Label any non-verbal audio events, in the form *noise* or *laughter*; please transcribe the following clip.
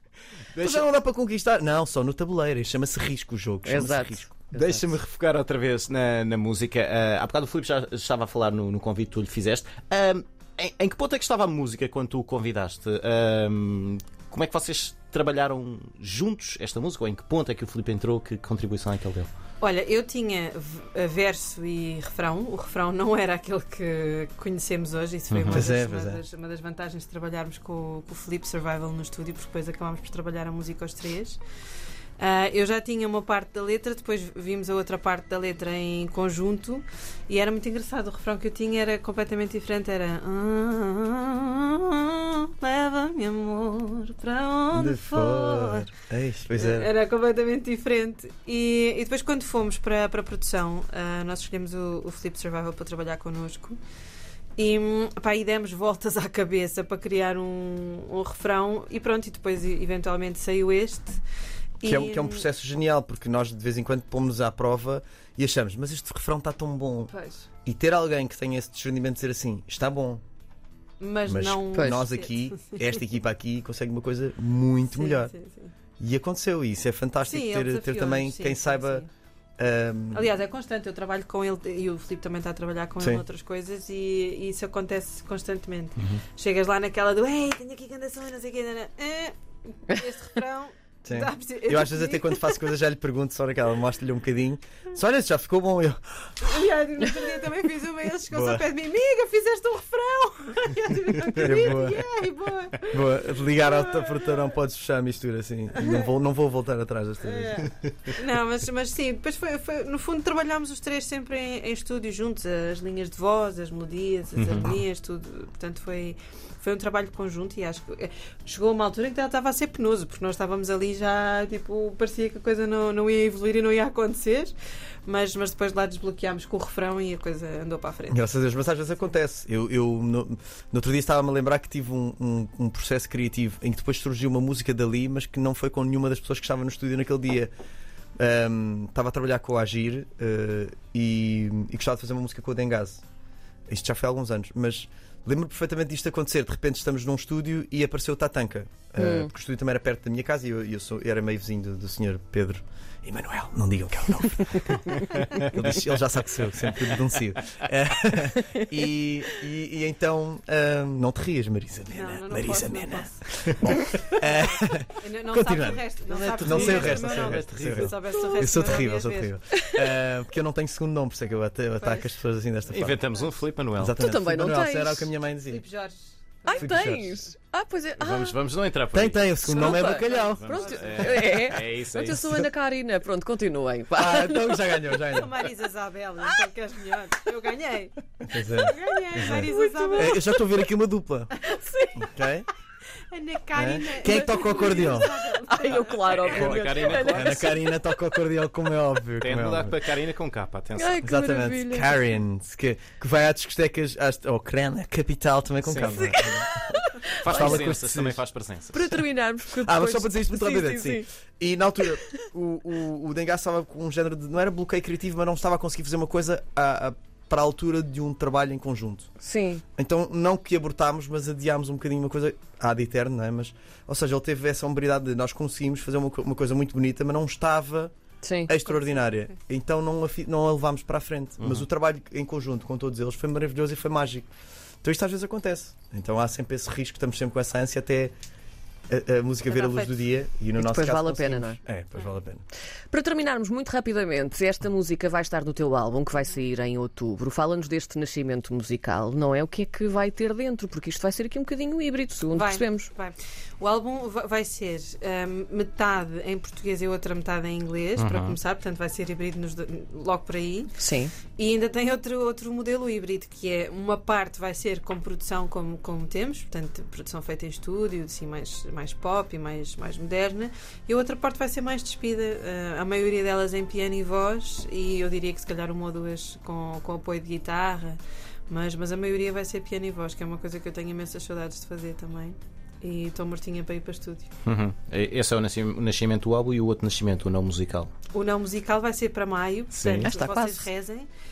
Então já não dá para conquistar? Não, só no tabuleiro. Chama-se risco o jogo. chama-se Exato. risco. Deixa-me refocar outra vez na, na música. Ah, há bocado o Filipe já estava a falar no, no convite que tu lhe fizeste. Ah, em, em que ponto é que estava a música quando tu o convidaste? Ah, como é que vocês trabalharam juntos esta música? Ou em que ponto é que o Filipe entrou? Que contribuição é que ele deu? Olha, eu tinha verso e refrão. O refrão não era aquele que conhecemos hoje. Isso foi Uhum. uma, Pois das, é, uma é. das- uma das vantagens de trabalharmos com, o- com o Felipe Survival no estúdio, porque depois acabámos por trabalhar a música aos três. Ah, eu já tinha uma parte da letra, depois vimos a outra parte da letra em conjunto e era muito engraçado. O refrão que eu tinha era completamente diferente. Era "Ah, Leva-me amor para onde Onde for. for. É. Era completamente diferente. E, e depois, quando fomos para, para a produção, ah, nós escolhemos o, o Flip Survival para trabalhar connosco. E, pá, e demos voltas à cabeça para criar um, um refrão. E pronto, e depois, eventualmente, saiu este. Que é, um- que é um processo genial, porque nós de vez em quando pomos à prova e achamos, mas este refrão está tão bom. Pois, E ter alguém que tenha esse discernimento de dizer assim, está bom, mas, mas não. Nós aqui, *laughs* esta equipa aqui, consegue uma coisa muito Sim, melhor. sim, sim. E aconteceu, e isso é fantástico ele ter, ter desafiou-nos, também quem saiba. sim. ahm, Aliás, é constante. Eu trabalho com ele e o Filipe também está a trabalhar com Sim. ele noutras coisas e, e isso acontece constantemente. Uhum. Chegas lá naquela do Ei, tenho aqui cantação e não sei o não. Eh, Este refrão. Sim. tá Eu às vezes até quando faço coisas já lhe pergunto só naquela, mostro-lhe um bocadinho. Só olha, já ficou bom. Eu, Aliás, no outro dia também fiz uma ele chegou-se Boa. ao pé de mim, amiga, fizeste um refrão. *laughs* Eu digo, "Não acredito." boa. Yeah, boa. boa, ligar ao produtor, não podes fechar a mistura assim. Não vou, não vou voltar atrás desta vez. É. Não, mas, mas sim, depois foi, foi- no fundo trabalhámos os três sempre em, em estúdio juntos, as linhas de voz, as melodias, as harmonias, tudo. Portanto, foi, foi um trabalho conjunto e acho que eh, chegou uma altura em que já estava a ser penoso, porque nós estávamos ali já tipo, parecia que a coisa não, não ia evoluir e não ia acontecer. Mas, mas depois lá desbloqueámos com o refrão e a coisa andou para a frente. Graças a Deus, mas às vezes acontece. Eu, eu no, no outro dia estava-me a lembrar que tive um, um, um processo criativo em que depois surgiu uma música dali, mas que não foi com nenhuma das pessoas que estava no estúdio naquele dia. Um, estava a trabalhar com o Agir uh, e, e gostava de fazer uma música com o Dengase. Isto já foi há alguns anos, mas lembro perfeitamente disto acontecer. De repente estamos num estúdio e apareceu o Tatanka, uh, Hum. porque o estúdio também era perto da minha casa e eu, eu sou, eu era meio vizinho do, do senhor Pedro. Emanuel, não digam que é o nome. *laughs* ele, diz- ele já sabe que sou eu, sempre denuncio. Eh, e, e- e então, ah, não te rias, Marisa Mena. Não, não, não Marisa posso, não Mena. *laughs* Não, não Continuando. sabe o resto. Não, Não é Não sei o resto, não sei o resto. sei o Eu sou terrível, sou terrível. Ah, porque eu não tenho segundo nome, por isso é que eu ata- ataco as pessoas assim desta forma. Inventamos um Filipe Manuel. Exatamente. Tu também não Manuel, tens. Era o que a minha mãe dizia. Filipe Jorge. Ai, Filipe tens! Ah, pois é. Ah, Vamos, vamos não entrar por Tem, aí. tem, o segundo nome é Desculpa. bacalhau. Vamos- Pronto. É, *laughs* É. é isso, é Pronto, eu isso. sou Ana Karina. Pronto, continuem. Vá. Ah, então já ganhou, já ganhou. Marisa Isabel, então queres melhor? Eu ganhei. Pois é. Ganhei, Marisa Isabel. É, Eu já estou a ver aqui uma dupla. *laughs* Sim. Ok? Ana Karina. Quem é que toca o acordeão? *laughs* Ai, eu, claro, a obviamente. Karina, Ana- claro. Ana Karina toca o acordeão, como é óbvio. Tem de é mudar para Karina com capa, atenção. Ai, que Exatamente, maravilha. Karen, que, que vai às discotecas, às, ou capital também com capa. *laughs* Faz Fala com presenças, também faz presenças. Para terminarmos, porque Ah, mas depois- só para dizer isto muito rapidamente, sim, sim. E na altura, o, o, o Dengas estava com um género de. Não era bloqueio criativo, mas não estava a conseguir fazer uma coisa à- à- para a altura de um trabalho em conjunto. Sim. Então, não que abortámos, mas adiámos um bocadinho uma coisa ad eterno, não é? Mas, ou seja, ele teve essa hombridade de nós conseguimos fazer uma, uma coisa muito bonita, mas não estava Sim. extraordinária. Então não a, não a levámos para a frente. Mas o trabalho em conjunto com todos eles foi maravilhoso e foi mágico. Então isto às vezes acontece. Então há sempre esse risco, estamos sempre com essa ânsia até a, a música ver a luz do dia e no E nosso depois caso vale a pena, conseguimos. É, depois vale a pena. Para terminarmos muito rapidamente, esta música vai estar no teu álbum que vai sair em outubro. Fala-nos deste nascimento musical, não é? O que é que vai ter dentro? Porque isto vai ser aqui um bocadinho híbrido, segundo Vai, percebemos. vai. O álbum va- vai ser hum, metade em português e outra metade em inglês, para começar, portanto vai ser híbrido nos logo por aí. Sim. E ainda tem outro, outro modelo híbrido, que é uma parte vai ser com produção como, como temos, portanto, produção feita em estúdio, assim, mais, mais pop e mais, mais moderna, e a outra parte vai ser mais despida, eh, a maioria delas em piano e voz, e eu diria que se calhar uma ou duas com, com apoio de guitarra, mas, mas a maioria vai ser piano e voz, que é uma coisa que eu tenho imensas saudades de fazer também. E estou mortinha para ir para estúdio. Uhum. Esse é o nasci- o nascimento do álbum e o outro nascimento, o não musical. O não musical vai ser para maio, Sim. portanto, Ah, está vocês quase. rezem